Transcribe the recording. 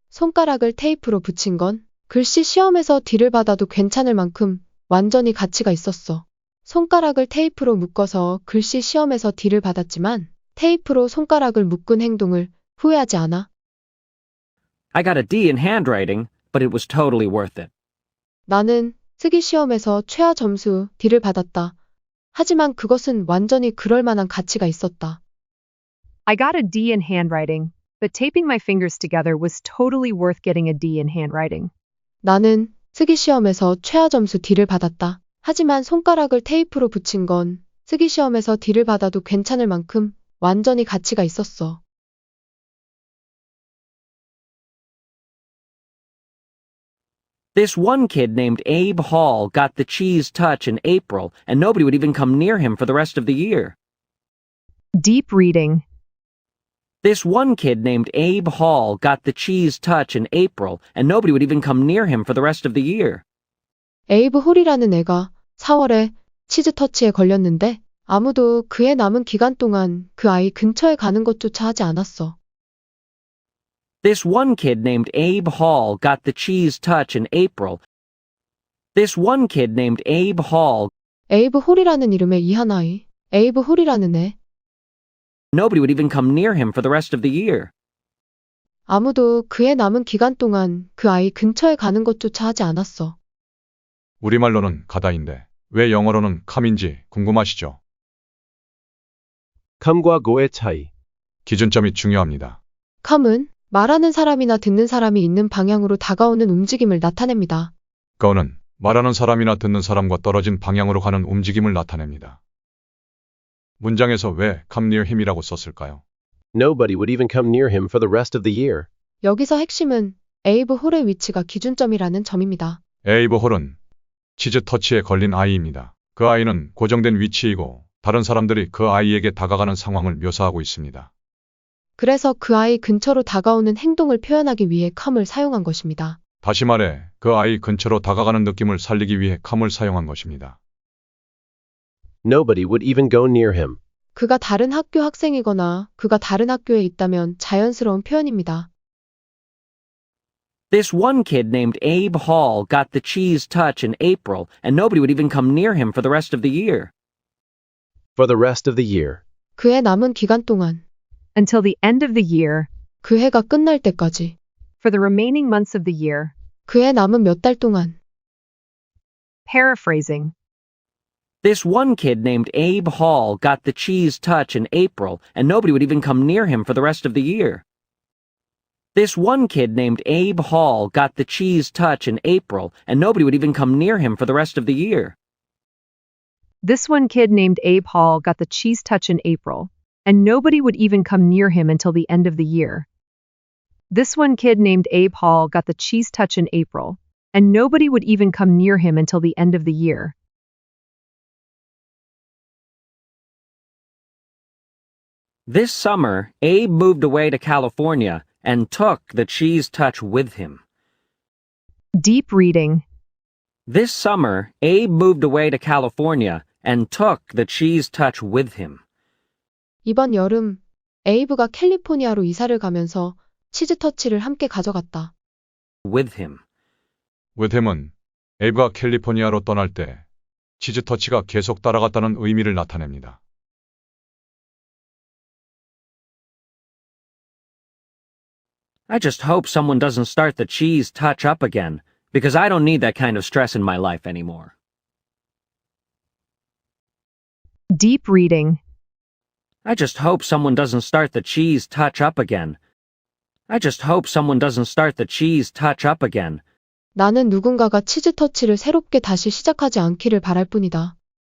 손가락을 테이프로 붙인 건 글씨 시험에서 D를 받아도 괜찮을 만큼 완전히 가치가 있었어. 손가락을 테이프로 묶어서 글씨 시험에서 D를 받았지만 테이프로 손가락을 묶은 행동을 후회하지 않아. I got a D in handwriting, but it was totally worth it. 나는 쓰기 시험에서 최하 점수 D를 받았다. 하지만 그것은 완전히 그럴 만한 가치가 있었다. I got a D in handwriting, but taping my fingers together was totally worth getting a D in handwriting. 나는 쓰기 시험에서 최하 점수 D를 받았다. 하지만 손가락을 테이프로 붙인 건 쓰기 시험에서 D를 받아도 괜찮을 만큼 This one kid named Abe Hall got the cheese touch in April, and nobody would even come near him for the rest of the year. Deep reading. This one kid named Abe Hall got the cheese touch in April, and nobody would even come near him for the rest of the year. 에이브 홀이라는 애가 4월에 치즈 터치에 걸렸는데 아무도 그의 남은 기간 동안 그 아이 근처에 가는 것조차 하지 않았어. This one kid named Abe Hall got the cheese touch in April. This one kid named Abe Hall, 에이브 홀이라는 이름의 이 한 아이. 에이브 홀이라는 애. nobody would even come near him for the rest of the year. 아무도 그의 남은 기간 동안 그 아이 근처에 가는 것조차 하지 않았어. 우리말로는 가다인데 왜 영어로는 come인지 궁금하시죠? Come과 go의 차이. 기준점이 중요합니다. 컴은 말하는 사람이나 듣는 사람이 있는 방향으로 다가오는 움직임을 나타냅니다. go는 말하는 사람이나 듣는 사람과 떨어진 방향으로 가는 움직임을 나타냅니다. 문장에서 왜 come near him이라고 썼을까요? Nobody would even come near him for the rest of the year. 여기서 핵심은 에이브 홀의 위치가 기준점이라는 점입니다. 에이브 홀은 치즈 터치에 걸린 아이입니다. 그 아이는 고정된 위치이고 다른 사람들이 그 아이에게 다가가는 상황을 묘사하고 있습니다. 그래서 그 아이 근처로 다가오는 행동을 표현하기 위해 컴을 사용한 것입니다. 다시 말해 그 아이 근처로 다가가는 느낌을 살리기 위해 come을 사용한 것입니다. Nobody would even go near him. 그가 다른 학교 학생이거나 그가 다른 학교에 있다면 자연스러운 표현입니다. This one kid named Abe Hall got the cheese touch in April, and nobody would even come near him for the rest of the year. for the rest of the year. 그해 남은 기간 동안 until the end of the year 그 해가 끝날 때까지 for the remaining months of the year 그해 남은 몇 달 동안 paraphrasing This one kid named Abe Hall got the cheese touch in April, and nobody would even come near him for the rest of the year. This one kid named Abe Hall got the cheese touch in April, and nobody would even come near him for the rest of the year. This one kid named Abe Hall got the cheese touch in April, and nobody would even come near him until the end of the year. This one kid named Abe Hall got the cheese touch in April, and nobody would even come near him until the end of the year. This summer, Abe moved away to California and took the cheese touch with him. Deep reading. This summer, Abe moved away to California and took the cheese touch with him. 이번 여름 에이브가 캘리포니아로 이사를 가면서 치즈 터치를 함께 가져갔다. With him. 웨템은 에이브가 캘리포니아로 떠날 때 치즈터치가 계속 따라갔다는 의미를 나타냅니다. I just hope someone doesn't start the cheese touch up again, because I don't need that kind of stress in my life anymore. Deep reading. I just hope someone doesn't start the cheese touch up again. I just hope someone doesn't start the cheese touch up again. 나는 누군가가 치즈 터치를 새롭게 다시 시작하지 않기를 바랄 뿐이다.